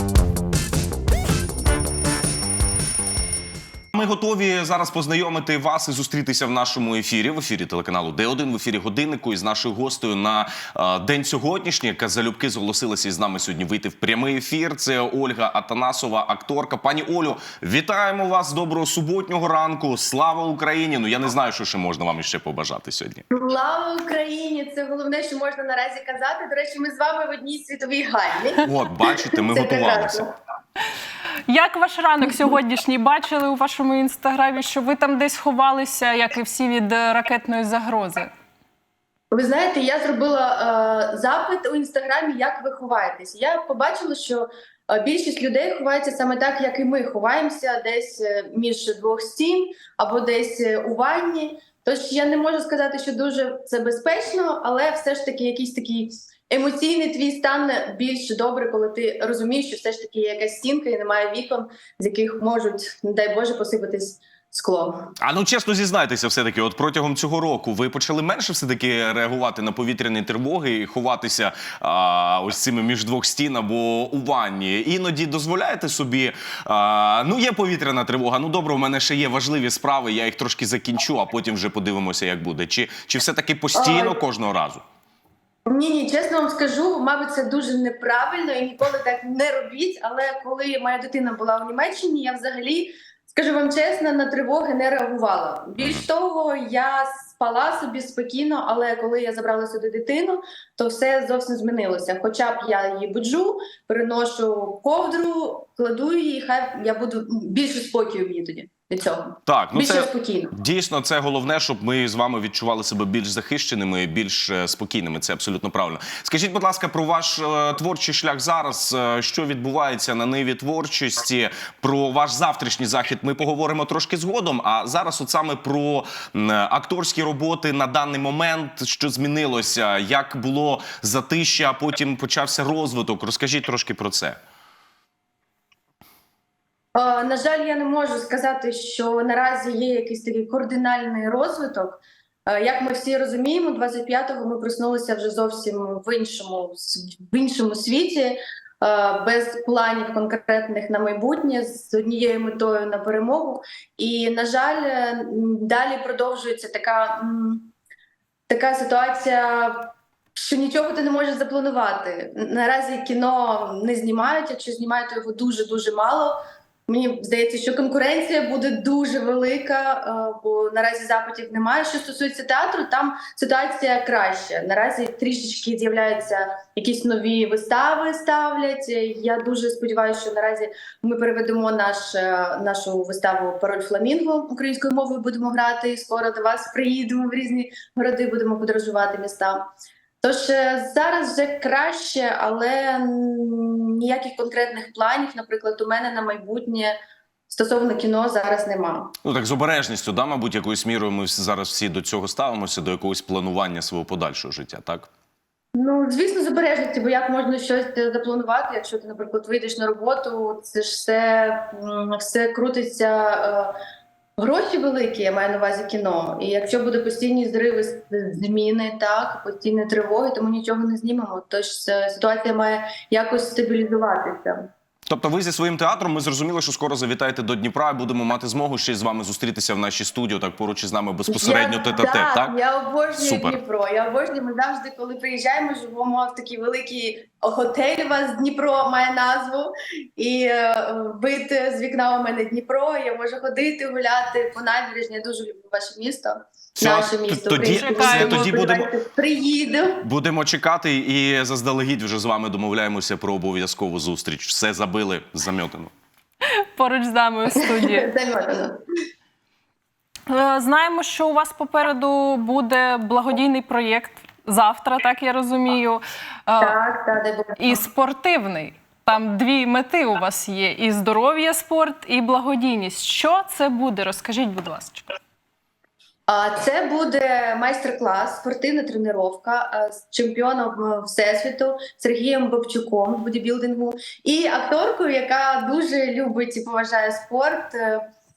Ми готові зараз познайомити вас і зустрітися в нашому ефірі, в ефірі телеканалу Д1, в ефірі годиннику із нашою гостею на е, день сьогоднішній, яка залюбки зголосилася із нами сьогодні вийти в прямий ефір. Це Ольга Атанасова, акторка. Пані Олю, вітаємо вас. Доброго суботнього ранку. Слава Україні! Ну я не знаю, що ще можна вам іще побажати сьогодні. Слава Україні! Це головне, що можна наразі казати. До речі, ми з вами в одній світовій галі. От, бачите, ми Це готувалися. прекрасно. Як ваш ранок сьогоднішній? Бачили у вашому інстаграмі, що ви там десь ховалися, як і всі від е, ракетної загрози? Ви знаєте, я зробила е, запит у інстаграмі, як ви ховаєтесь. Я побачила, що е, більшість людей ховається саме так, як і ми ховаємося десь е, між двох стін або десь у ванні. Тож я не можу сказати, що дуже це безпечно, але все ж таки якийсь такий емоційний твій стан більш добре, коли ти розумієш, що все ж таки є якась стінка і немає вікон, з яких можуть, не дай Боже, посипатись скло. А ну чесно зізнайтеся, все таки, от протягом цього року ви почали менше все таки реагувати на повітряні тривоги і ховатися а, ось цими між двох стін або у ванні. Іноді дозволяєте собі. А, ну є повітряна тривога. Ну добре, у мене ще є важливі справи. Я їх трошки закінчу, а потім вже подивимося, як буде. Чи, чи все таки постійно кожного разу? Ні, ні, чесно вам скажу, мабуть, це дуже неправильно і ніколи так не робіть. Але коли моя дитина була в Німеччині, я взагалі скажу вам чесно, на тривоги не реагувала. Більш того, я спала собі спокійно, але коли я забрала сюди дитину, то все зовсім змінилося. Хоча б я її буджу, переношу ковдру, кладу її, хай я буду більше спокою мені тоді від цього. Так, ну більше це спокійно. Дійсно, це головне, щоб ми з вами відчували себе більш захищеними, більш е, спокійними. Це абсолютно правильно. Скажіть, будь ласка, про ваш е, творчий шлях зараз. Е, Що відбувається на ниві творчості? Про ваш завтрашній захід ми поговоримо трошки згодом. А зараз, от саме про акторські роботи на даний момент, що змінилося, як було затища, а потім почався розвиток. Розкажіть трошки про це. Е, На жаль, я не можу сказати, що наразі є якийсь такий кардинальний розвиток. Е, Як ми всі розуміємо, 25-го ми проснулися вже зовсім в іншому в іншому світі, е, без планів конкретних на майбутнє, з однією метою на перемогу. І на жаль, далі продовжується така, така ситуація. Що нічого ти не можеш запланувати. Наразі кіно не знімають, якщо знімають, то його дуже дуже мало. Мені здається, що конкуренція буде дуже велика, е, бо наразі запитів немає. Що стосується театру, там ситуація краща. Наразі трішечки з'являються якісь нові вистави ставлять. Я дуже сподіваюся, що наразі ми переведемо наш, е, нашу виставу Пароль Фламінго українською мовою будемо грати. І скоро до вас приїдемо в різні городи, будемо подорожувати міста. Тож е, зараз вже краще, але ніяких конкретних планів, наприклад, у мене на майбутнє стосовно кіно зараз нема. Ну так з обережністю, да, мабуть, якоюсь мірою ми зараз всі до цього ставимося, до якогось планування свого подальшого життя, так? Ну звісно, з обережності, бо як можна щось е, запланувати, якщо ти, наприклад, вийдеш на роботу, це ж все, все крутиться. Гроші великі, я маю на увазі кіно. І якщо буде постійні зриви, зміни, так постійні тривоги, то ми нічого не знімемо. Тож е, ситуація має якось стабілізуватися. Тобто, ви зі своїм театром ми зрозуміли, що скоро завітаєте до Дніпра і будемо мати змогу ще з вами зустрітися в нашій студії, так поруч із нами безпосередньо Я- тет-а-тет, так, так? Я обожнюю Супер. Дніпро. Я обожнюю. Ми завжди, коли приїжджаємо, живемо в такий великий готель. У вас Дніпро має назву, і е, вид з вікна у мене Дніпро. Я можу ходити, гуляти по набережні. Я дуже люблю ваше місто. Все, Наше місто. тоді-. Чекаємо. тоді будемо- приїду. Будемо чекати і заздалегідь вже з вами домовляємося про обов'язкову зустріч. Все забили заметано. Поруч з нами у студії. Е, Знаємо, що у вас попереду буде благодійний проєкт завтра, так я розумію. Е, Так, так. І спортивний. Там дві мети у вас є: і здоров'я, спорт, і благодійність. Що це буде? Розкажіть, будь ласка. Це буде майстер-клас, спортивна тренування е, з чемпіоном е, всесвіту Сергієм Бобчуком в бодібілдингу і акторкою, яка дуже любить і поважає спорт.